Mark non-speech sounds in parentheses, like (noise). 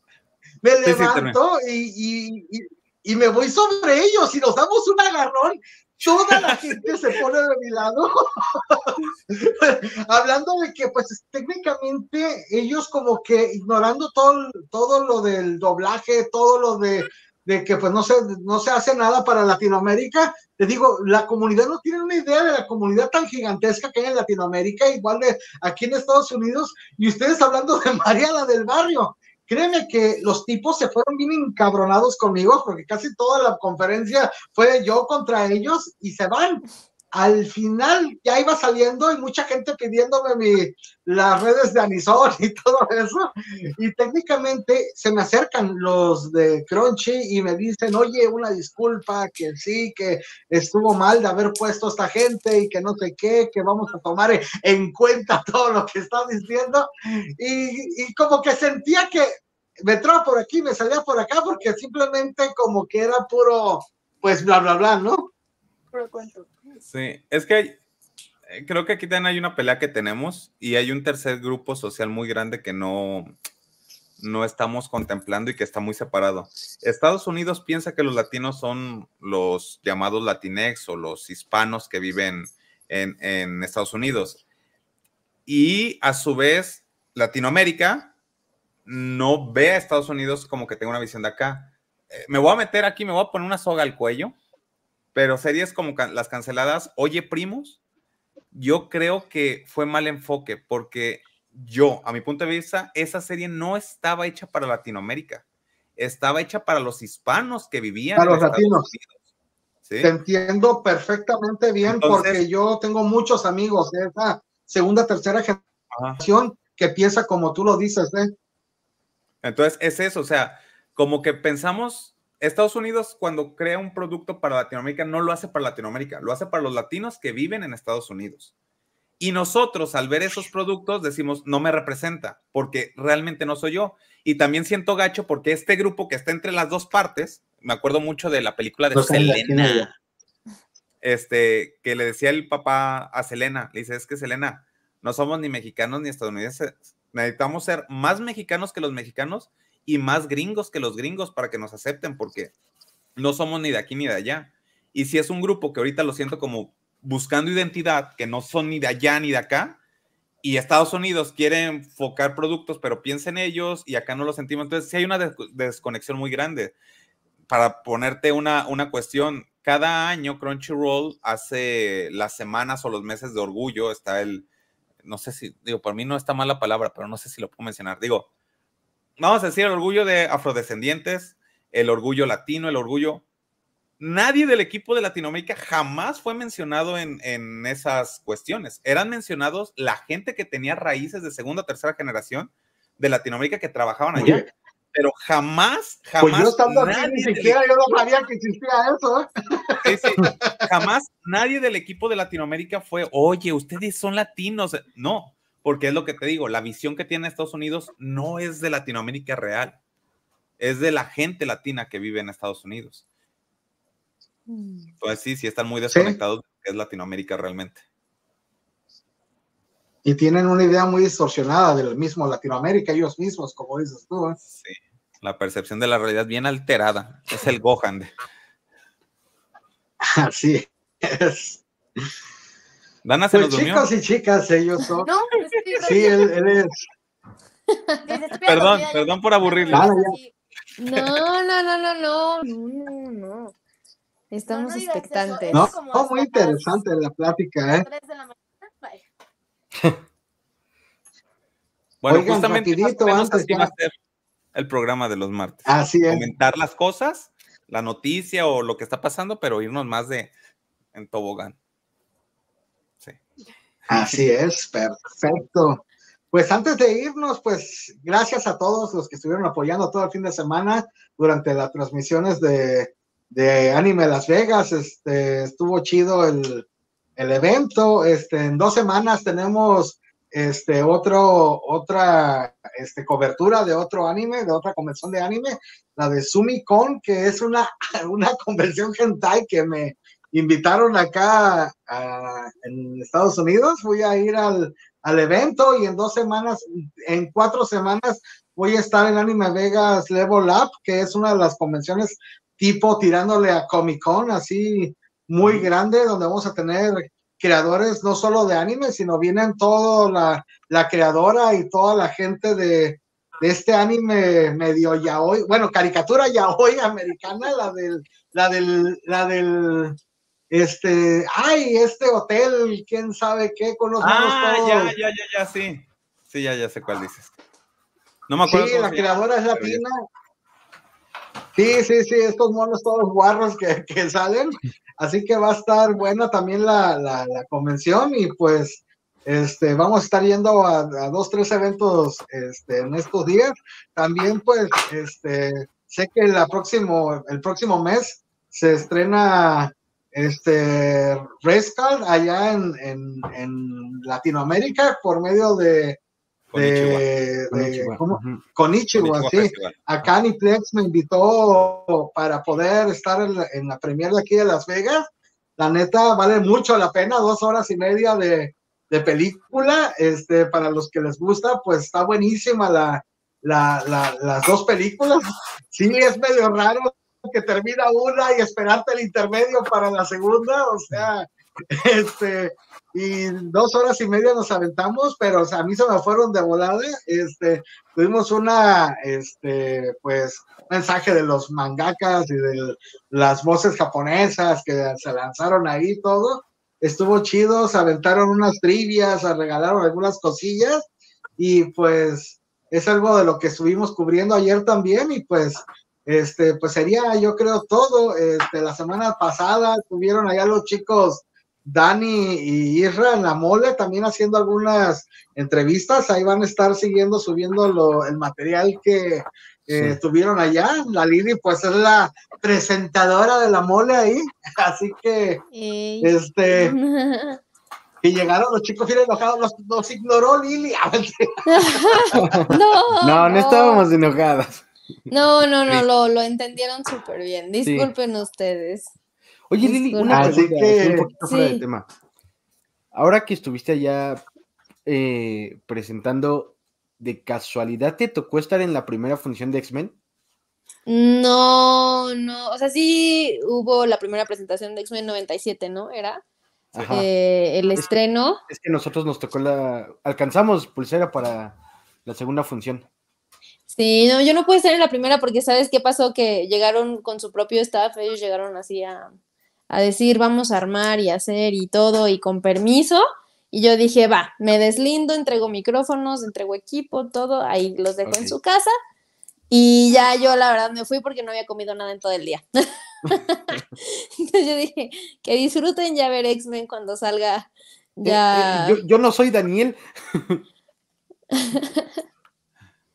me sí, levanto y, y- y- y me voy sobre ellos y nos damos un agarrón. Toda la gente se pone de mi lado, (laughs) hablando de que, pues, técnicamente ellos como que ignorando todo, todo lo del doblaje, todo lo de, de que, pues, no se, no se hace nada para Latinoamérica. Les digo, la comunidad no tiene una idea de la comunidad tan gigantesca que hay en Latinoamérica, igual de aquí en Estados Unidos, y ustedes hablando de (laughs) Mariana del Barrio. Créeme que los tipos se fueron bien encabronados conmigo porque casi toda la conferencia fue yo contra ellos y se van. Al final ya iba saliendo y mucha gente pidiéndome mi, las redes de Anison y todo eso. Y técnicamente se me acercan los de Crunchy y me dicen, oye, una disculpa, que sí, que estuvo mal de haber puesto a esta gente y que no sé qué, que vamos a tomar en cuenta todo lo que estás diciendo. Y, como que sentía que me entraba por aquí, me salía por acá, porque simplemente como que era puro, pues bla, bla, bla, ¿no? Puro cuento. Sí, es que eh, creo que aquí también hay una pelea que tenemos y hay un tercer grupo social muy grande que no, no estamos contemplando y que está muy separado. Estados Unidos piensa que los latinos son los llamados latinex o los hispanos que viven en, en Estados Unidos. Y a su vez, Latinoamérica no ve a Estados Unidos como que tenga una visión de acá. Eh, me voy a meter aquí, me voy a poner una soga al cuello pero series como can- las canceladas, Oye Primos, yo creo que fue mal enfoque porque yo, a mi punto de vista, esa serie no estaba hecha para Latinoamérica, estaba hecha para los hispanos que vivían Para en los Estados latinos. Unidos. ¿sí? Te entiendo perfectamente bien Entonces- porque yo tengo muchos amigos de esa segunda, tercera Ajá. generación que piensa como tú lo dices, ¿eh? Entonces, es eso, o sea, como que pensamos, Estados Unidos cuando crea un producto para Latinoamérica no lo hace para Latinoamérica, lo hace para los latinos que viven en Estados Unidos. Y nosotros al ver esos productos decimos, no me representa, porque realmente no soy yo. Y también siento gacho porque este grupo que está entre las dos partes, me acuerdo mucho de la película de No Selena, este, que le decía el papá a Selena, le dice, es que Selena, no somos ni mexicanos ni estadounidenses, necesitamos ser más mexicanos que los mexicanos y más gringos que los gringos para que nos acepten, porque no somos ni de aquí ni de allá. Y si es un grupo que ahorita lo siento como buscando identidad, que no son ni de allá ni de acá, y Estados Unidos quiere enfocar productos, pero piensa en ellos y acá no lo sentimos. Entonces, sí hay una des- desconexión muy grande. Para ponerte una, una cuestión, cada año Crunchyroll hace las semanas o los meses de orgullo, está el, no sé si, digo, por mí no está mal la palabra, pero no sé si lo puedo mencionar. Digo, vamos a decir, el orgullo de afrodescendientes, el orgullo latino, el orgullo. Nadie del equipo de Latinoamérica jamás fue mencionado en, en esas cuestiones. Eran mencionados la gente que tenía raíces de segunda o tercera generación de Latinoamérica que trabajaban allá. Oye. Pero jamás, jamás. Pues yo estando aquí nadie ni siquiera yo no sabía que existía eso. ¿eh? Sí, sí. Jamás nadie del equipo de Latinoamérica fue, oye, ustedes son latinos. No, porque es lo que te digo, la visión que tiene Estados Unidos no es de Latinoamérica real, es de la gente latina que vive en Estados Unidos. Entonces sí, sí están muy desconectados de lo que es Latinoamérica realmente. Y tienen una idea muy distorsionada del mismo Latinoamérica, ellos mismos, como dices tú. ¿eh? Sí, la percepción de la realidad bien alterada. Es el Gohan. de- (laughs) Así es. Dana se Pues nos durmió. chicos y chicas, ellos son. No, estoy Sí, él, él es. Dice, "Estoy Perdón, perdón por dormir". No, no, no, no, no, no, no, no. Estamos no digas eso, expectantes. No, muy interesante la plática, ¿eh? Tres de la mañana. Bye. (laughs) Bueno, Oigan, justamente rapidito, antes va a ser el programa de los martes. Así es. Comentar las cosas, la noticia o lo que está pasando, pero irnos más de en tobogán. Sí. Así (laughs) es, perfecto. Pues antes de irnos, pues gracias a todos los que estuvieron apoyando todo el fin de semana durante las transmisiones de, de Anime Las Vegas. Este, estuvo chido el, el evento. Este, en dos semanas tenemos este, otro, otra este, cobertura de otro anime, de otra convención de anime, la de SumiCon, que es una, (laughs) una convención hentai que me, invitaron acá a- en Estados Unidos, voy a ir al, al evento y en dos semanas, en cuatro semanas voy a estar en Anime Vegas Level Up, que es una de las convenciones tipo tirándole a Comic Con, así muy grande, donde vamos a tener creadores no solo de anime, sino vienen toda la, la creadora y toda la gente de, de este anime medio yaoi, bueno, caricatura yaoi americana, la del, la del, la del, este, ay, este hotel, quién sabe qué, con los Ah, todos. ya, ya, ya, ya, sí. Sí, ya, ya sé cuál dices. No me acuerdo. Sí, la creadora es latina. Sí, sí, sí, estos monos todos guarros que, que salen. Así que va a estar buena también la, la, la convención y pues este, vamos a estar yendo a, a dos, tres eventos este, en estos días. También pues este, sé que la próximo, el próximo mes se estrena este Rescal allá en, en, en Latinoamérica por medio de, de. ¿cómo? Ujú. Konichiwa, Konichiwa sí. Acá Aniplex me invitó para poder estar en la, en la premier de aquí de Las Vegas. La neta vale mucho la pena, dos horas y media de, de película. Este, para los que les gusta, pues está buenísima la, la, la- las dos películas. Sí, es medio raro que termina una y esperarte el intermedio para la segunda, o sea, este, y dos horas y media nos aventamos, pero o sea, a mí se me fueron de volada, este, tuvimos una, este, pues, mensaje de los mangakas y de las voces japonesas que se lanzaron ahí todo, estuvo chido, se aventaron unas trivias, se regalaron algunas cosillas, y pues, es algo de lo que estuvimos cubriendo ayer también, y pues, este, pues sería, yo creo, todo. Este, la semana pasada estuvieron allá los chicos Dani y Isra en la mole también haciendo algunas entrevistas. Ahí van a estar siguiendo, subiendo lo- el material que eh, Sí. tuvieron allá. La Lili, pues es la presentadora de la mole ahí. (laughs) Así que, Ey. este, (laughs) y llegaron los chicos bien enojados, los, los ignoró Lili. (laughs) no, No, no estábamos enojadas. No, no, no, lo, lo entendieron súper bien. Sí. Disculpen ustedes. Oye, Lili, una Así pregunta, que- un poquito fuera Sí. de tema. Ahora que estuviste allá eh, presentando, ¿de casualidad te tocó estar en la primera función de X-Men? No, no, o sea, sí hubo la primera presentación de X-Men 97, ¿no? Era eh, el estreno. Es que nosotros nos tocó la... Alcanzamos pulsera para la segunda función. Sí, no, yo no pude estar en la primera porque ¿sabes qué pasó? Que llegaron con su propio staff, ellos llegaron así a, a decir, vamos a armar y hacer y todo y con permiso. Y yo dije, va, me deslindo, entrego micrófonos, entrego equipo, todo, ahí los dejo en su casa. Y ya yo, la verdad, me fui porque no había comido nada en todo el día. (laughs) Entonces yo dije, que disfruten ya ver X-Men cuando salga Eh, ya. eh, yo, yo no soy Daniel. (laughs)